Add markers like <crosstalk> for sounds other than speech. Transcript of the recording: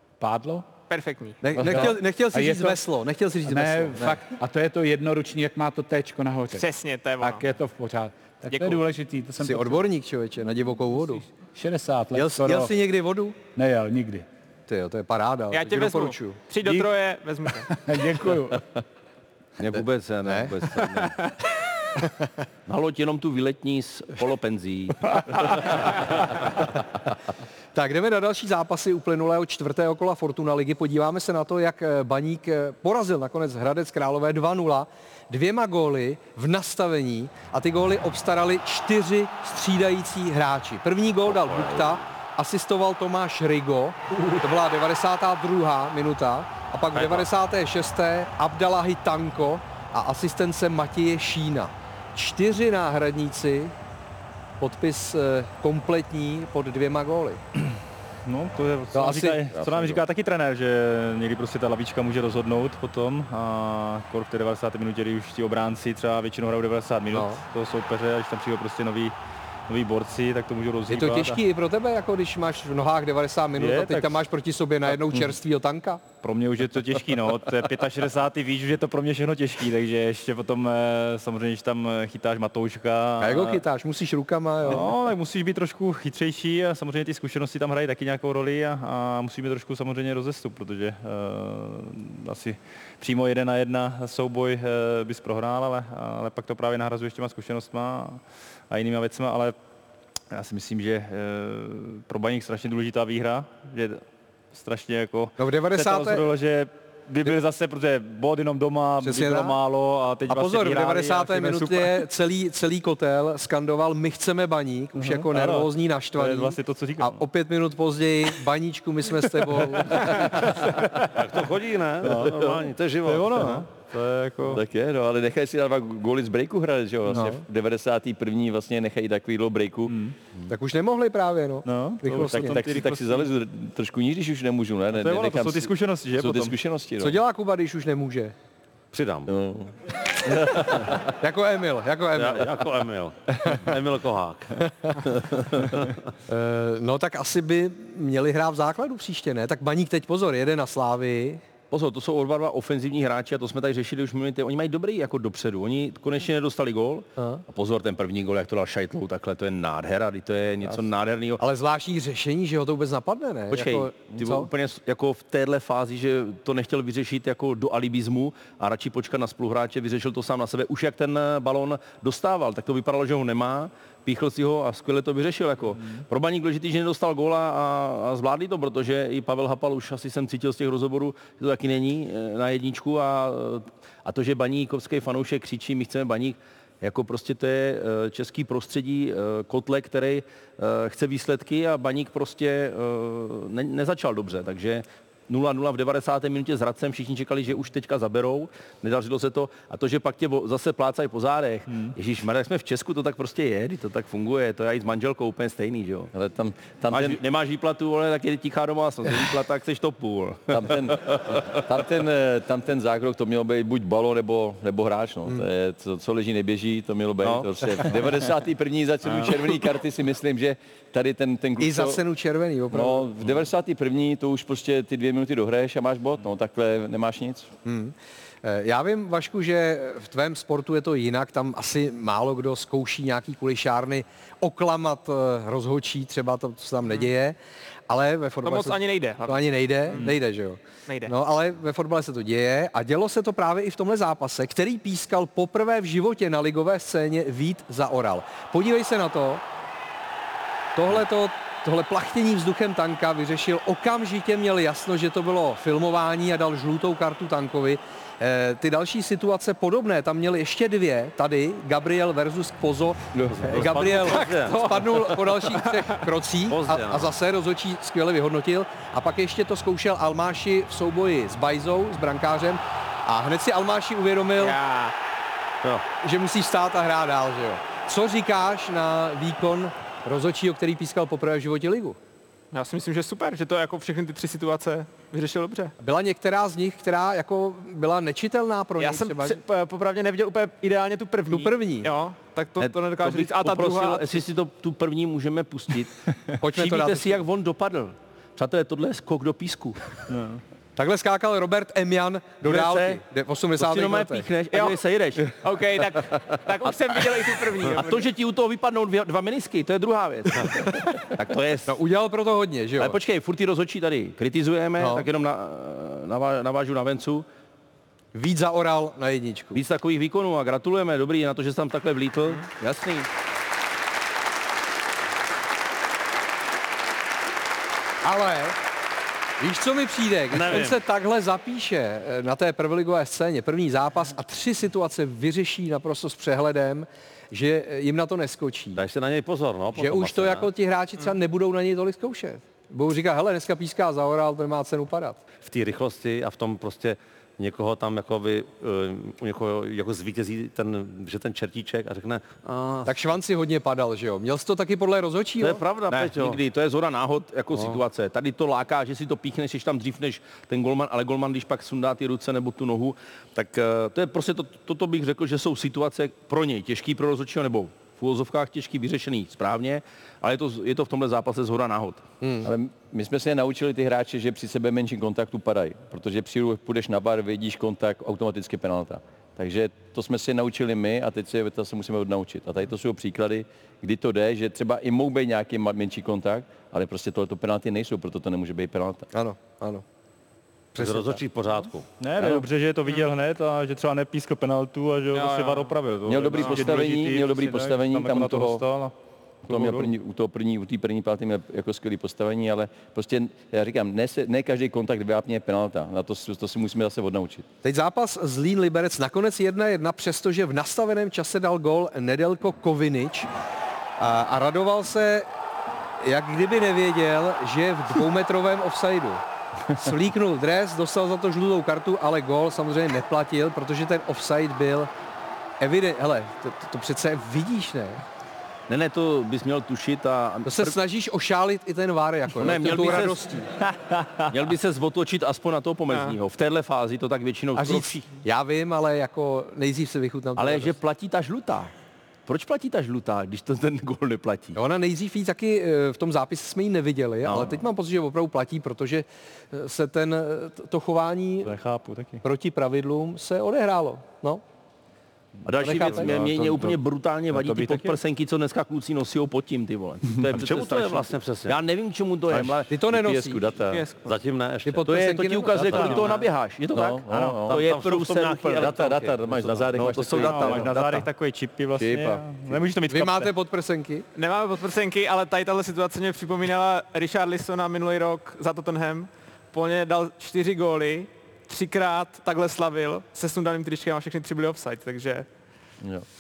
pádlo. Perfektní. Ne, nechtěl, nechtěl A si je říct to- veslo, nechtěl si říct ne, veslo. fakt. A to je to jednoruční, jak má to téčko nahoře. Přesně, to je ono. Tak je to v pořád. Tak to Děkuju. je důležitý, to jsem Jsi potřeboval. odborník, člověče, na divokou vodu. 60 let Jel, skoro. jel jsi někdy vodu? Nejel, <laughs> nikdy. Ty jo, to je paráda. Já to tě ti vezmu. doporučuju. Přijď do Dík. troje, vezmu tě. Děkuju. Ne, vůbec ne, ne, vůbec ne. ne. <laughs> Naloď jenom tu výletní s <laughs> polopenzí. Tak jdeme na další zápasy uplynulého čtvrtého kola Fortuna ligy. Podíváme se na to, jak eh, Baník eh, porazil nakonec Hradec Králové 2-0 dvěma góly v nastavení a ty góly obstarali čtyři střídající hráči. První gól dal Bukta, asistoval Tomáš Rigo, to byla 92. minuta a pak v 96. Abdalahi Tanko a asistence Matěje Šína. Čtyři náhradníci, podpis eh, kompletní pod dvěma góly. No, to je, co, To nám, asi- asi, říká, co nám říká taky trenér, že někdy prostě ta lavička může rozhodnout potom a kor v té 90. minutě, kdy už ti obránci třeba většinou hrajou 90 minut No. no. toho soupeře, a když tam přijdou prostě noví, noví borci, tak to můžou Je rozhýbat. to těžký i pro tebe, jako když máš v nohách 90 minut Je, a teď tak- tam máš proti sobě najednou čerstvýho tanka. A pro mě už je to těžký, no, to je 65. víš, že je to pro mě všechno těžký, takže ještě potom eh, samozřejmě, když tam eh, chytáš Matouška. A jak ho chytáš? Musíš rukama, jo? No, tak musíš být trošku chytřejší a samozřejmě ty zkušenosti tam hrají taky nějakou roli a, a musí být trošku samozřejmě rozestup, protože uh, asi přímo jeden na jedna souboj uh, bys prohrál, ale, ale pak to právě nahrazuješ těma zkušenostma a- a jinýma věcma, ale já si myslím, že uh, pro Baník strašně důležitá výhra, že strašně jako No v 90. se to rozhodlo, že by byl zase, protože bod jenom doma, by Přesně bylo tak. málo a teď A vlastně pozor, v vyhráli a 90. všechno je super. minutě <laughs> celý, celý kotel skandoval my chceme baník, už jako ano. nervózní To naštvaný. je vlastně to, co říkám, A no. o pět minut později, baníčku, my jsme s <laughs> tebou. Tak to chodí, <laughs> ne? No, normálně, to je život. To je ono, no. to je jako... Tak je, no, ale nechají si dát dva góly z breaku hrát, že jo? Vlastně no. v 91. vlastně nechají takový dlouho breaku. Mm. tak už nemohli právě, no. No, Rychlost. Tak, Potom tak, ty si, tak si rychlosti. zalezu trošku níž, když už nemůžu, ne? ne to je ono, to nenechám jsou ty si- zkušenosti, že, Jsou ty potom? zkušenosti, no. Co dělá Kuba, když už nemůže? Přidám. No. Jako Emil, jako Emil. Já, jako Emil. Emil Kohák. <laughs> Eh, No tak asi by měli hrát v základu příště, ne? Tak baník teď pozor, jede na Slávy. Pozor, to jsou oba dva ofenzivní hráči a to jsme tady řešili už minulý týden. Oni mají dobrý jako dopředu. Oni konečně nedostali gól. A pozor, ten první gól, jak to dal Šajtlou, takhle to je nádhera, kdy to je něco nádherného. Ale zvláštní řešení, že ho to vůbec napadne, ne? Počkej, Jako, ty co? byl úplně s- jako v téhle fázi, že to nechtěl vyřešit jako do alibismu a radši počkat na spoluhráče, vyřešil to sám na sebe. Už jak ten eh, balon dostával, tak to vypadalo, že ho nemá, píchl si ho a skvěle to vyřešil. Jako. Mhm. Pro Baník důležitý, že nedostal góla a, a zvládli to, protože i Pavel Hapal už asi jsem cítil z těch rozhovorů, že to taky není eh, na jedničku a, eh, a to, že baníkovský fanoušek křičí, my chceme Baník, jako prostě to je eh, český prostředí, eh, kotle, který eh, chce výsledky a Baník prostě eh, ne, nezačal dobře, takže 0-0 v 90. minutě s Hradcem, všichni čekali, že už teďka zaberou, nedařilo se to a to, že pak tě bo- zase plácají po zádech, hmm. Ježíš, jak jsme v Česku, to tak prostě je, kdy to tak funguje, to je i s manželkou úplně stejný, že jo. Ale tam, tam, Máš, ten, Nemáš výplatu, ale tak je tichá domácnost, je výplata, tak seš to půl. tam, ten, tam, ten, eh, tam ten zákrok, to mělo být buď balo, nebo, nebo hráč. No. To je, co, co leží, neběží, to mělo být. No. No. Prostě v 91. za cenu červený karty si myslím, že tady ten, ten kluk... I za co- cenu červený, opravdu. No, v 91. to už prostě ty dvě minuty dohraješ a máš bod, no takhle nemáš nic. Eh, Já vím, Vašku, že v tvém sportu je to jinak, tam asi málo kdo zkouší nějaký kulišárny oklamat eh, rozhodčí, třeba to, co se tam neděje, ale ve fotbale Hmm. moc se- ani nejde. Hmm. To ani nejde, nejde, že jo? Nejde. No, ale ve fotbale se to děje a dělo se to právě i v tomhle zápase, který pískal poprvé v životě na ligové scéně Vít za Oral. Podívej se na to. Tohle to Tohle plachtění vzduchem tanka vyřešil okamžitě, měl jasno, že to bylo filmování a dal žlutou kartu tankovi. Eh, ty další situace podobné, tam měl ještě dvě, tady Gabriel versus Pozo. No, Eh, Gabriel spadnul po dalších třech krocích a, Pozdě, a no. zase rozhodčí skvěle vyhodnotil. A pak ještě to zkoušel Almáši v souboji s Bajzou, s brankářem. A hned si Almáši uvědomil, Já. že musíš stát a hrát dál, že jo. Co říkáš na výkon rozhodčího, který pískal poprvé v životě ligu? Já si myslím, že super, že to jako všechny ty tři situace vyřešil dobře. Byla některá z nich, která jako byla nečitelná pro Já něj jsem třeba? pře- po- popravdě neviděl úplně ideálně tu první. Tu první. Jo, tak to, Ne, to nedokážu bych říct. A ta poprosil, druhá, jestli si to, tu první můžeme pustit. <laughs> Pojďme to dát Všimněte do si, jak on dopadl. Přátelé, tohle je skok do písku. Takhle skákal Robert Emjan do Durece. dálky de- v 80. Prostě jenom je letech. píchneš a se jedeš. <laughs> OK, tak, tak už jsem viděl i tu první. jo. A to, že ti u toho vypadnou dvě, dva menisky, to je druhá <laughs> věc. tak to je... No, udělal proto hodně, že jo? Ale počkej, furt ty rozhodčí tady kritizujeme, No. tak jenom na, navá- navážu na vencu. Víc zaoral na jedničku. Víc takových výkonů a gratulujeme, dobrý, na to, že jsi tam takhle vlítl. Jasný. Ale víš, co mi přijde? Když on se takhle zapíše eh, na té prvoligové scéně, první zápas a tři situace vyřeší naprosto s přehledem, že eh, jim na to neskočí. Dáš se na něj pozor, no. Že potom už to asi, ne? jako ti hráči třeba nebudou na něj tolik zkoušet. Budou říkat, hele, dneska píská zaoral, to nemá cenu padat. V té rychlosti a v tom prostě někoho tam jakoby, eh, u někoho jako zvítězí ten, že ten čertíček a řekne, a, Tak Švan si hodně padal, že jo? Měl jsi to taky podle rozhodčího? to je pravda, Ne, Peťo. nikdy, to je zhora náhod jako situace. Tady to láká, že si to píchneš, jsi tam dřív než ten golman, ale golman, když pak sundá ty ruce nebo tu nohu, tak eh, to je prostě, to, toto bych řekl, že jsou situace pro něj těžký pro rozhodčího nebo v úvozovkách těžký, vyřešený správně, ale je to, je to v tomhle zápase zhora náhod. Ale my jsme se naučili ty hráče, že při sebe menším kontaktu padají, protože přijdu, půjdeš na bar, vidíš kontakt, automaticky penalta. Takže to jsme si naučili my a teď se, to se musíme odnaučit. A tady to jsou příklady, kdy to jde, že třeba i mohou být nějaký ma- menší kontakt, ale prostě tohleto penalty nejsou, proto to nemůže být penalta. Ano, ano. Přes rozhodčí v pořádku. Ne, ne, dobře, že to viděl hned a že třeba nepískl penaltu a že ho Jo, zase jo. VAR opravil. To Měl je dobrý prostě postavení, důležitý, měl dobrý prostě tak, postavení, jako tam na u to toho- dostal a- To No, měl první, u toho první, u té první penalty měl jako skvělé postavení, ale prostě já říkám, ne, se, ne každý kontakt vyvápně je penalta. Na to, s- to si musíme zase odnaučit. Teď zápas Zlín Liberec nakonec 1-1, přestože v nastaveném čase dal gol Nedelko Kovinič a, a radoval se, jak kdyby nevěděl, že je v dvoumetrovém offsideu. Slíknul dres, dostal za to žlutou kartu, ale gol samozřejmě neplatil, protože ten offside byl evident. Hele, to, to, to přece vidíš, ne? Ne, ne, to bys měl tušit a To se snažíš ošálit i ten vár, jako Ne, jo, měl tou by ses- radostí. měl by se zotočit aspoň na toho pomezního. V téhle fázi to tak většinou A skoro říct, já vím, ale jako nejdřív se vychutnám. tu Ale radost. že platí ta žlutá. Proč platí ta žlutá, když to ten gol neplatí? Jo, Ona nejdřív jí taky eh, v tom zápise jsme ji neviděli, no. ale teď mám pocit, že opravdu platí, protože eh, se ten, eh, t- to chování To nechápu taky. proti pravidlům se odehrálo. No. A další necháte? věc, mě, No, mě, to- mě to- úplně brutálně vadí to ty by taky- podprsenky, co dneska kluci nosí pod tím, ty vole. To je přece čemu to je strašný. vlastně přesně? Já nevím, k čemu to je, ale Ty to nenosíš. GPSku data. Zatím ne ještě. Ty pod- to, je, prsenky to ti nebo- ukazuje, data, kolik no, toho ne. naběháš. Je to tak? ano, ano. To Tam- je tam jsou v tom průser nějaký úplně. Data, data, máš na zádech. No, máš to jsou takový- data, Máš na zádech takové čipy vlastně. Čipa. a Nemůžeš to mít v Vy kapse. máte podprsenky? Nemáme podprsenky, ale tady tahle situace mě připomínala Richard Lissona minulý rok za Tottenham. Po ně dal čtyři góly, třikrát takhle slavil, se sundaným tričkem a všechny tři byly offside, takže... Jo.